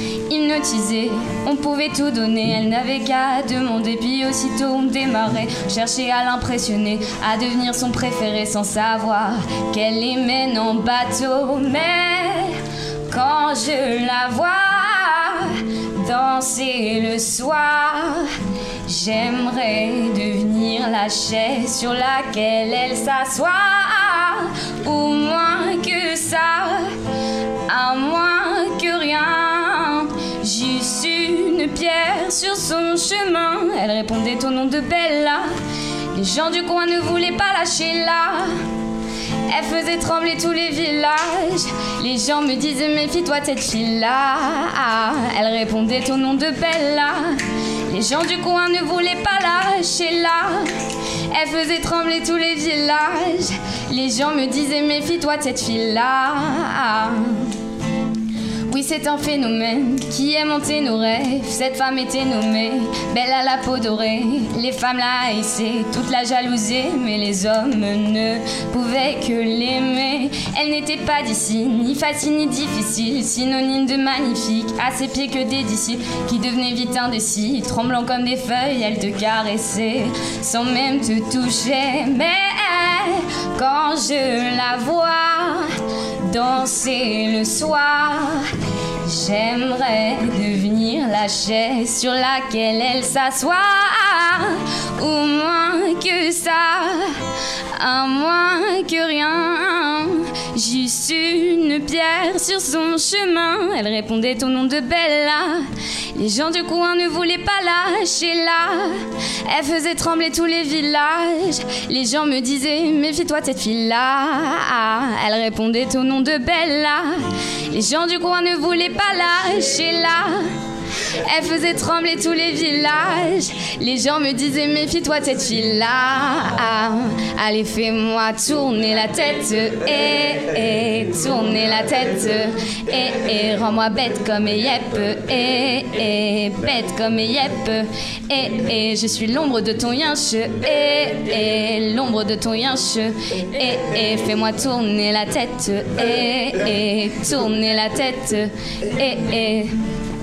Hypnotisée, on pouvait tout donner, elle n'avait qu'à demander, puis aussitôt on démarrait, chercher à l'impressionner, à devenir son préféré sans savoir qu'elle les mène en bateau. Mais quand je la vois danser le soir, j'aimerais devenir la chaise sur laquelle elle s'assoit. Au moins que ça, à moins que rien, juste une pierre sur son chemin. Elle répondait au nom de Bella. Les gens du coin ne voulaient pas lâcher là. Elle faisait trembler tous les villages. Les gens me disaient méfie-toi de cette fille-là. Elle répondait au nom de Bella. Les gens du coin ne voulaient pas lâcher là. Elle faisait trembler tous les villages. Les gens me disaient méfie-toi de cette fille-là. Oui, c'est un phénomène qui aime hanter nos rêves. Cette femme était nommée Belle à la peau dorée. Les femmes la haïssaient, toute la jalousie, mais les hommes ne pouvaient que l'aimer. Elle n'était pas d'ici, ni facile ni difficile, synonyme de magnifique, à ses pieds que des disciples qui devenaient vite indécis. Tremblant comme des feuilles, elle te caressait sans même te toucher. Mais quand je la vois, danser le soir. J'aimerais devenir la chaise sur laquelle elle s'assoit. Au moins que ça, à moins que rien. Juste une pierre sur son chemin. Elle répondait au nom de Bella. Les gens du coin ne voulaient pas lâcher là. Elle faisait trembler tous les villages. Les gens me disaient méfie-toi de cette fille-là. Ah, Elle répondait au nom de Bella. Les gens du coin ne voulaient pas lâcher là. Elle faisait trembler tous les villages. Les gens me disaient méfie-toi de cette fille-là. Allez, fais-moi tourner la tête. Et, tourner la tête. Et, rends-moi bête comme Yep. Et, bête comme Yep. Et, je suis l'ombre de ton yinche. Et, l'ombre de ton yinche. Et, fais-moi tourner la tête. eh, Et, eh, tourner la tête. Et,